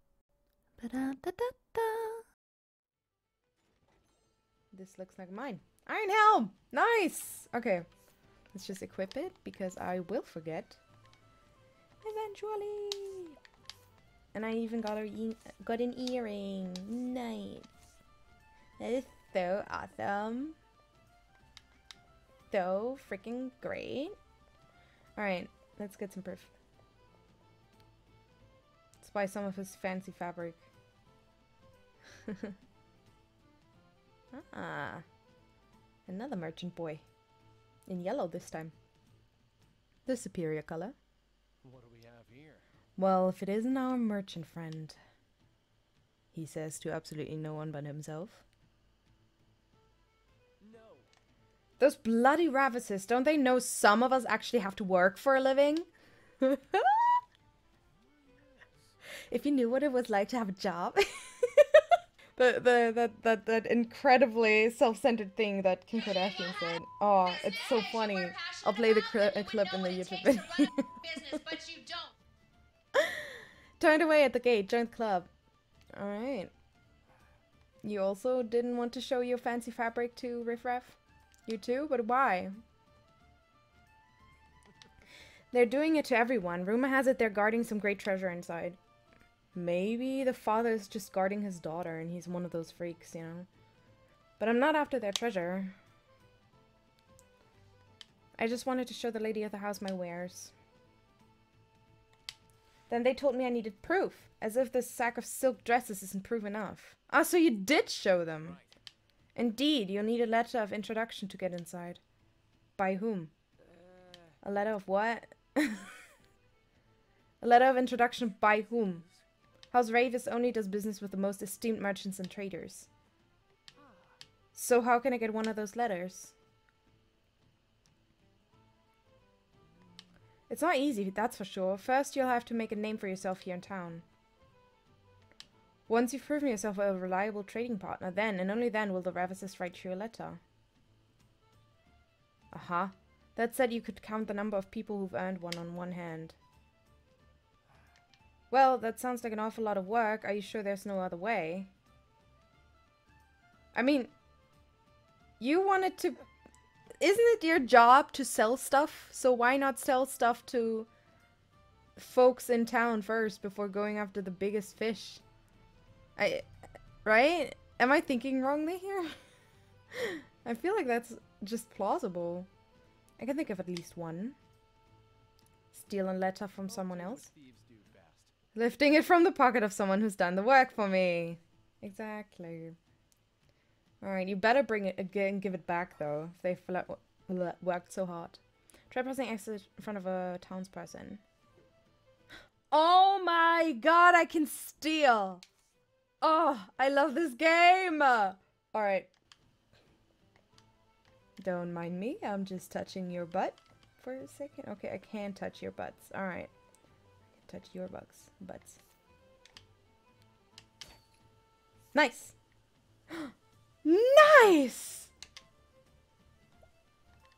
This looks like mine. Iron Helm! Nice! Okay. Let's just equip it because I will forget. Eventually! And I even got, a e got an earring. Nice. That is so awesome. So freaking great. Alright, let's get some proof. Let's buy some of his fancy fabric. ah. Another merchant boy. In yellow this time. The superior color. What do we have here? Well, if it isn't our merchant friend. He says to absolutely no one but himself. No. Those bloody Ravuses, don't they know some of us actually have to work for a living? if you knew what it was like to have a job. the, the, that, that, that incredibly self-centered thing that Kim Kardashian said. Oh, it's so funny. I'll play the a clip in the YouTube video. business, but you don't. Turned away at the gate, join the club. Alright. You also didn't want to show your fancy fabric to Riff Raff? You too? But why? They're doing it to everyone. Rumor has it they're guarding some great treasure inside. Maybe the father is just guarding his daughter and he's one of those freaks, you know? But I'm not after their treasure. I just wanted to show the lady of the house my wares. Then they told me I needed proof, as if this sack of silk dresses isn't proof enough. Ah, so you did show them. Right. Indeed, you'll need a letter of introduction to get inside. By whom? Uh, A letter of what? a letter of introduction by whom? House Ravus only does business with the most esteemed merchants and traders. So how can I get one of those letters? It's not easy, that's for sure. First, you'll have to make a name for yourself here in town. Once you've proven yourself a reliable trading partner, then and only then will the Ravuses write you a letter. Aha. Uh-huh. That said, you could count the number of people who've earned one on one hand. Well, that sounds like an awful lot of work. Are you sure there's no other way? I mean, you wanted to... Isn't it your job to sell stuff? So why not sell stuff to folks in town first before going after the biggest fish? I... Right? Am I thinking wrongly here? I feel like that's just plausible. I can think of at least one. Steal a letter from someone else. Lifting it from the pocket of someone who's done the work for me. Exactly. Alright, you better bring it again give it back though, if they've worked so hard. Try pressing X in front of a townsperson. Oh my god, I can steal! Oh, I love this game! Alright. Don't mind me, I'm just touching your butt for a second. Okay, I can touch your butts. Alright. Touch your bugs, butts. Nice! nice!